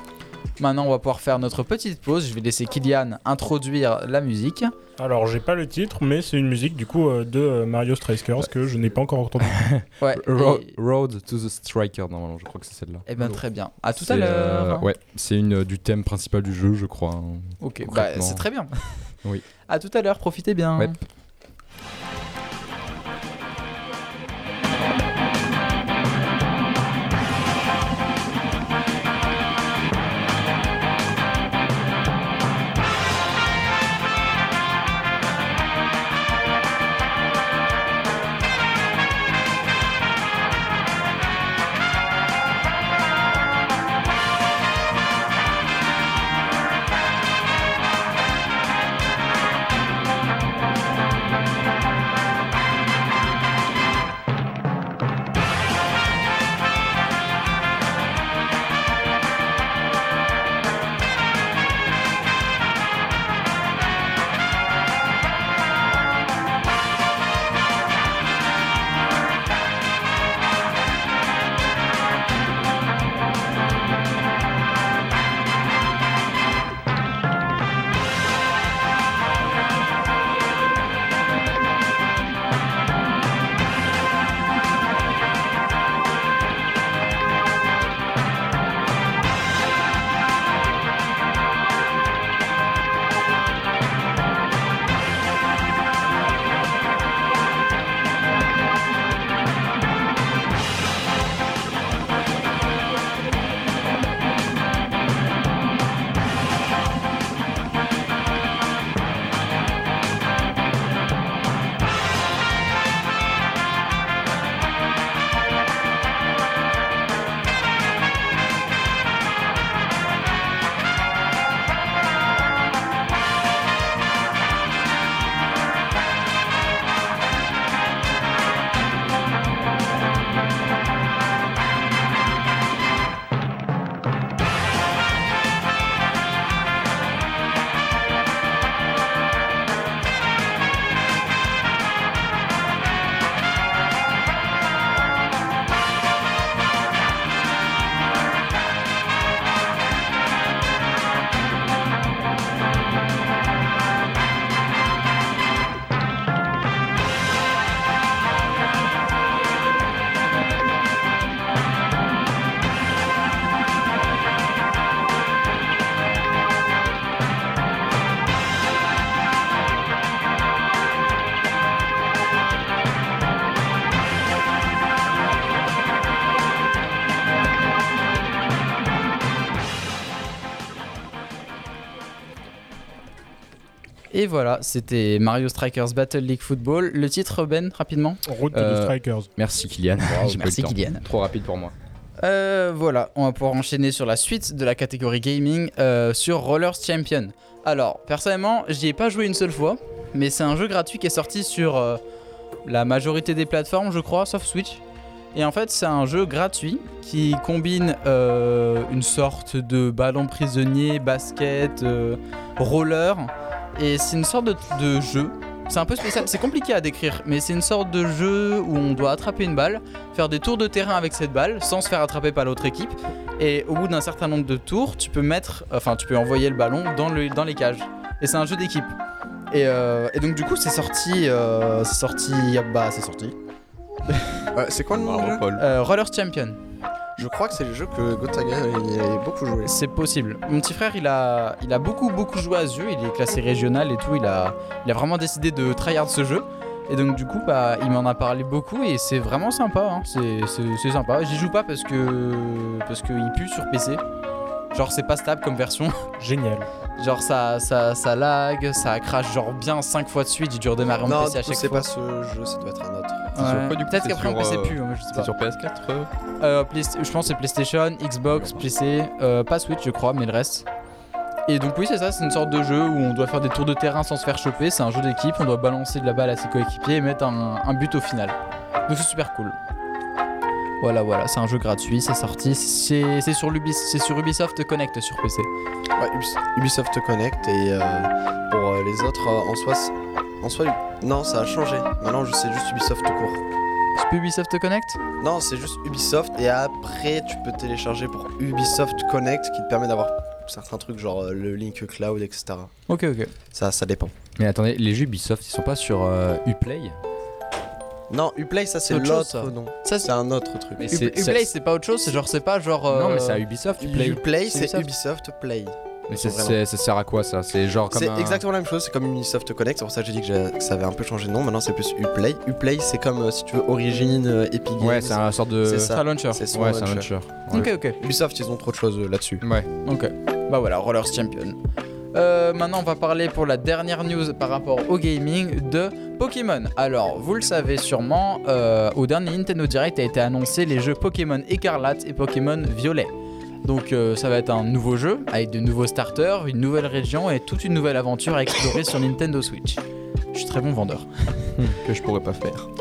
Maintenant, on va pouvoir faire notre petite pause. Je vais laisser Kylian introduire la musique. Alors, j'ai pas le titre, mais c'est une musique du coup euh, de euh, Mario Strikers que je n'ai pas encore entendue. Ouais. Ro- et- Road to the Striker normalement, je crois que c'est celle-là. Eh ben très bien. À tout à C'est, l'heure. euh, ouais, c'est une euh, du thème principal du jeu, je crois. hein. Ok. Bah, concrètement. c'est très bien. Oui. À tout à l'heure. Profitez bien. Ouais. Thank Et voilà, c'était Mario Strikers Battle League Football. Le titre, Ben, rapidement Route Euh, de Strikers. Merci Kylian. J'ai pas Merci, eu le temps. Kylian. Trop rapide pour moi. Euh, voilà, on va pouvoir enchaîner sur la suite de la catégorie gaming euh, sur Rollers Champion. Alors, personnellement, j'y ai pas joué une seule fois, mais c'est un jeu gratuit qui est sorti sur euh, la majorité des plateformes, je crois, sauf Switch. Et en fait, c'est un jeu gratuit qui combine euh, une sorte de ballon prisonnier, basket, euh, roller, et c'est une sorte de, de jeu. C'est un peu spécial, c'est compliqué à décrire, mais c'est une sorte de jeu où on doit attraper une balle faire des tours de terrain avec cette balle sans se faire attraper par l'autre équipe. Et au bout d'un certain nombre de tours, tu peux mettre, enfin, tu peux envoyer le ballon dans, le, dans les cages. Et c'est un jeu d'équipe. Et, euh, et donc du coup, c'est sorti, euh, c'est sorti, bah, c'est sorti. Euh, c'est quoi le nom du jeu Paul. Euh, Roller Champion, Je crois que c'est le jeu que Gotaga il a beaucoup joué. c'est possible. Mon petit frère, il a, il a beaucoup, beaucoup joué à ce jeu. Il est classé régional et tout. Il a, il a vraiment décidé de tryhard ce jeu. Et donc du coup, bah, il m'en a parlé beaucoup et c'est vraiment sympa. hein. C'est- C'est c'est sympa. J'y joue pas parce que parce qu'il pue sur PC. Genre c'est pas stable comme version. Génial. Genre ça ça, ça lag, ça crash genre bien 5 fois de suite. J'ai dû redémarrer mon non, PC à du coup, chaque c'est fois. pas ce jeu, ça doit être un autre. C'est sur Ouais. quoi, du coup, Peut-être c'est qu'après mon sur, PC euh, pue, hein, je sais C'est pas. sur PS4 euh Euh, Playst- je pense que c'est PlayStation, Xbox, PC, euh, pas Switch je crois, mais le reste. Et donc oui c'est ça, c'est une sorte de jeu où on doit faire des tours de terrain sans se faire choper, c'est un jeu d'équipe, on doit balancer de la balle à ses coéquipiers et mettre un, un but au final. Donc c'est super cool. Voilà voilà, c'est un jeu gratuit, c'est sorti, c'est c'est sur, l'Ubis- c'est sur Ubisoft Connect sur PC. Ouais, Ubis- Ubisoft Connect et euh, pour euh, les autres, euh, en soi. c'est- En soi, non, ça a changé. Maintenant, je sais juste Ubisoft tout court. C'est plus Ubisoft Connect Non, c'est juste Ubisoft et après tu peux télécharger pour Ubisoft Connect qui te permet d'avoir certains trucs genre euh, le link cloud etc. Ok ok. Ça ça dépend. Mais attendez, les jeux Ubisoft, ils sont pas sur euh, Uplay Non, Uplay ça c'est Autre chose, l'autre ça. nom. Ça C'est c'est... un autre truc. Mais Up- c'est- Uplay c'est- c'est pas autre chose, c'est genre c'est pas genre... Non, mais euh, c'est à Ubisoft, Uplay. Uplay c'est c'est Ubisoft. Ubisoft Play. Oh, Mais Ils sont c'est- vraiment- c'est- ça sert à quoi ça C'est genre comme. C'est un- exactement la même chose, c'est comme Ubisoft Connect, c'est pour ça que j'ai dit que, j'ai- que ça avait un peu changé de nom, maintenant c'est plus Uplay. Uplay c'est comme euh, si tu veux Origin, euh, Epic Games. Ouais, c'est un sorte de. C'est c'est ça. un launcher. C'est son Ouais, c'est un launcher. launcher. Ok ok. Ubisoft ils ont trop de choses euh, là-dessus. Ouais. Ok. Bah voilà, Rollers Champion. Euh, maintenant, on va parler pour la dernière news par rapport au gaming de Pokémon. Alors, vous le savez sûrement, euh, au dernier Nintendo Direct a été annoncé les jeux Pokémon Écarlate et Pokémon Violet. Donc, euh, ça va être un nouveau jeu avec de nouveaux starters, une nouvelle région et toute une nouvelle aventure à explorer sur Nintendo Switch. Je suis très bon vendeur. Que je pourrais pas faire.